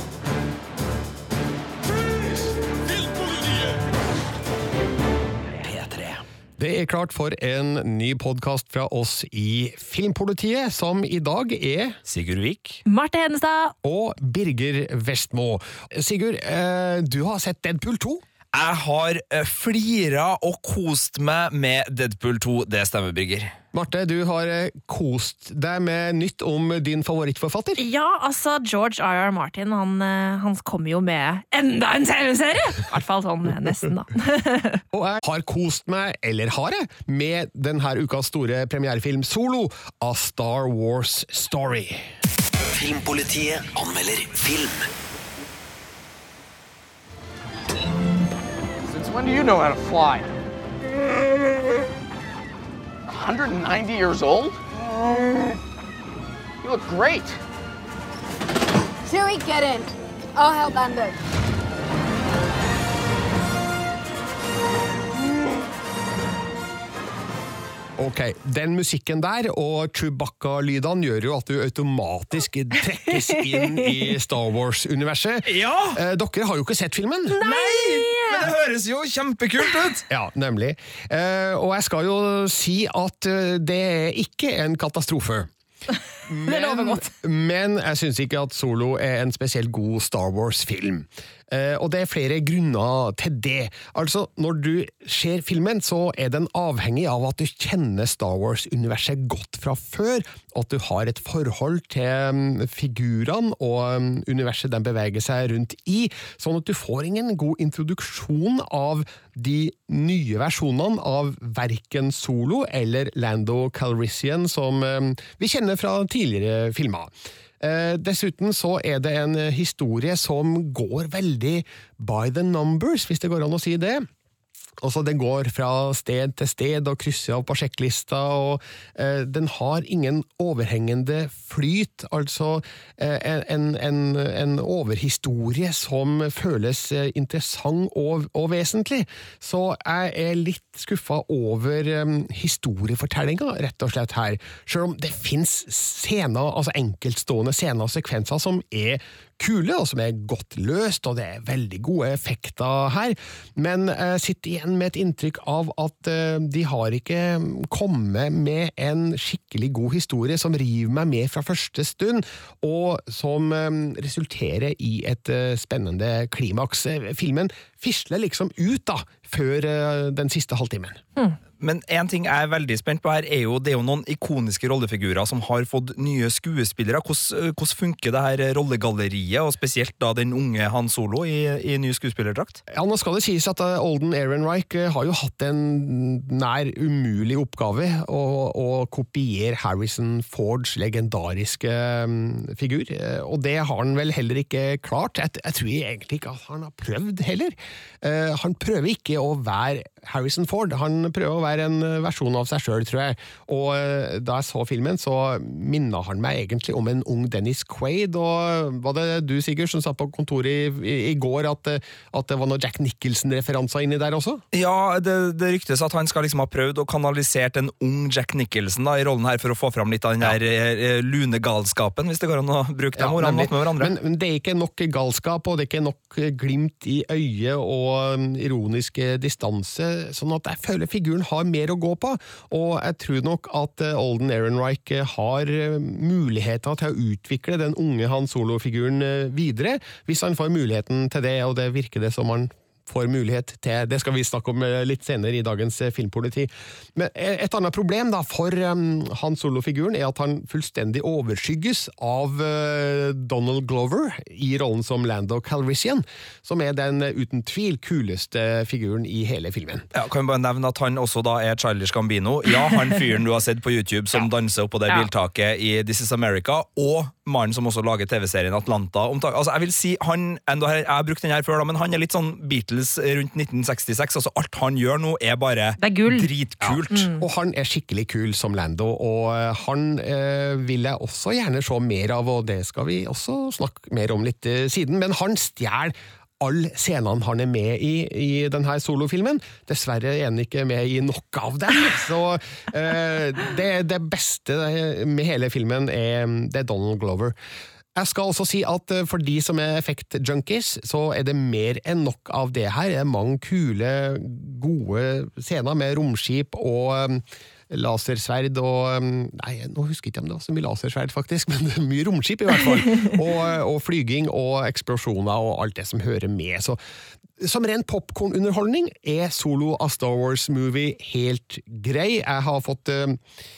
Det er klart for en ny podkast fra oss i Filmpolitiet, som i dag er Sigurd Vik. Marte Hedenstad. og Birger Vestmo. Sigurd, eh, du har sett Deadpool 2? Jeg har eh, flira og kost meg med Deadpool 2. Det stemmer, Birger. Marte, du har eh, kost deg med nytt om din favorittforfatter. Ja, altså, George R.R. Martin han, eh, han kommer jo med enda en TV-serie! I hvert fall sånn nesten, da. Og jeg har kost meg, eller har jeg, med denne ukas store premierefilm Solo, av Star Wars Story. Filmpolitiet anmelder film. When do you know how to fly? 190 years old? You look great. Chewie, get in. I'll help Lando. Ok, Den musikken der og Chewbacca-lydene gjør jo at du automatisk trekkes inn i Star Wars-universet. Ja! Eh, dere har jo ikke sett filmen. Nei! Men det høres jo kjempekult ut! Ja, nemlig. Eh, og jeg skal jo si at eh, det er ikke en katastrofe. Men. Men jeg syns ikke at Solo er en spesielt god Star Wars-film. Eh, og det er flere grunner til det. Altså, Når du ser filmen, så er den avhengig av at du kjenner Star Wars-universet godt fra før, og at du har et forhold til mm, figurene og mm, universet de beveger seg rundt i, sånn at du får ingen god introduksjon av de nye versjonene av verken Solo eller Lando Calrissian, som eh, vi kjenner fra tidligere filmer. Eh, dessuten så er det en historie som går veldig by the numbers, hvis det går an å si det. Altså, Den går fra sted til sted og krysser av på sjekklista, og eh, den har ingen overhengende flyt. Altså eh, en, en, en overhistorie som føles eh, interessant og, og vesentlig. Så jeg er litt skuffa over eh, historiefortellinga, rett og slett, her. Selv om det fins altså enkeltstående scener og sekvenser som er kule, og som er godt løst, og det er veldig gode effekter her, men jeg sitter igjen med et inntrykk av at eh, de har ikke kommet med en skikkelig god historie som river meg med fra første stund, og som eh, resulterer i et eh, spennende klimaks. Filmen fisler liksom ut da, før den siste halvtimen. Men en ting jeg er veldig spent på her, er jo det er jo noen ikoniske rollefigurer som har fått nye skuespillere. Hvordan, hvordan funker det her rollegalleriet, og spesielt da den unge Han Solo i, i ny skuespillerdrakt? Ja, nå skal det sies at eh, Olden Ehrenreich eh, har jo hatt en nær umulig oppgave å, å kopiere Harrison Fords legendariske mm, figur, eh, og det har han vel heller ikke klart. Jeg, jeg tror egentlig ikke at han har prøvd heller. Eh, han prøver ikke å være Harrison Ford, han prøver å være en eh, versjon av seg sjøl, tror jeg. Og eh, da jeg så filmen, så minna han meg egentlig om en ung Dennis Quaid, og var det du, Sigurd, som satt på kontoret i, i, går at, eh, at det var noen Jack Nicholson-referanser inni der også? Ja, det, det ryktes at han skal liksom ha prøvd å kanalisert en ung Jack Nicholson da, i rollen her for å få fram litt av den der eh, lunegalskapen, hvis det går an å bruke de Ja, ordene med hverandre. Men, men det er ikke nok galskap, og det er ikke nok glimt i øyet og ironiske ironisk eh, distanse, sånn at jeg føler figuren har mer å gå på, og jeg tror nok at eh, Olden Ehrenreich eh, har eh, muligheter til å utvikle den unge Han Solo-figuren eh, videre, hvis han får muligheten til det, og det virker det som han får mulighet til. Det skal vi snakke om eh, litt senere i dagens eh, Filmpoliti. Men eh, et annet problem da, for Han Solo-figuren er at han fullstendig overskygges av Donald Glover i rollen som Lando Calrissian, som er den uten tvil kuleste figuren i hele filmen. Ja, kan vi bare nevne at han også da er Childish Gambino. Ja, han fyren du har sett på YouTube som danser oppå det Ja. biltaket i This Is America, og mannen som også lager TV-serien Atlanta. Altså, jeg vil si, han, enda, jeg har brukt den her før, da, men han er litt sånn Beatles rundt 1966. Altså, alt han gjør nå, er bare Det er gull. dritkult. Og han er skikkelig kul som Lando, og eh, han eh, vil jeg også gjerne se mer av, og det skal vi også snakke mer om litt eh, siden, men han stjeler alle scenene han er med i i denne solofilmen. Dessverre er han ikke med i noe av dem. Så eh, det, det beste med hele filmen er, det er Donald Glover. Jeg skal også si at eh, for de som er effektjunkies, så er det mer enn nok av det her. Det er mange kule, gode scener med romskip og um, lasersverd og um, Nei, nå husker jeg ikke om det var så mye lasersverd, faktisk, men mye romskip i hvert fall. Og, og flyging og eksplosjoner og alt det som hører med. Så som ren popkornunderholdning er Solo av Star Wars-movie helt grei. Jeg har fått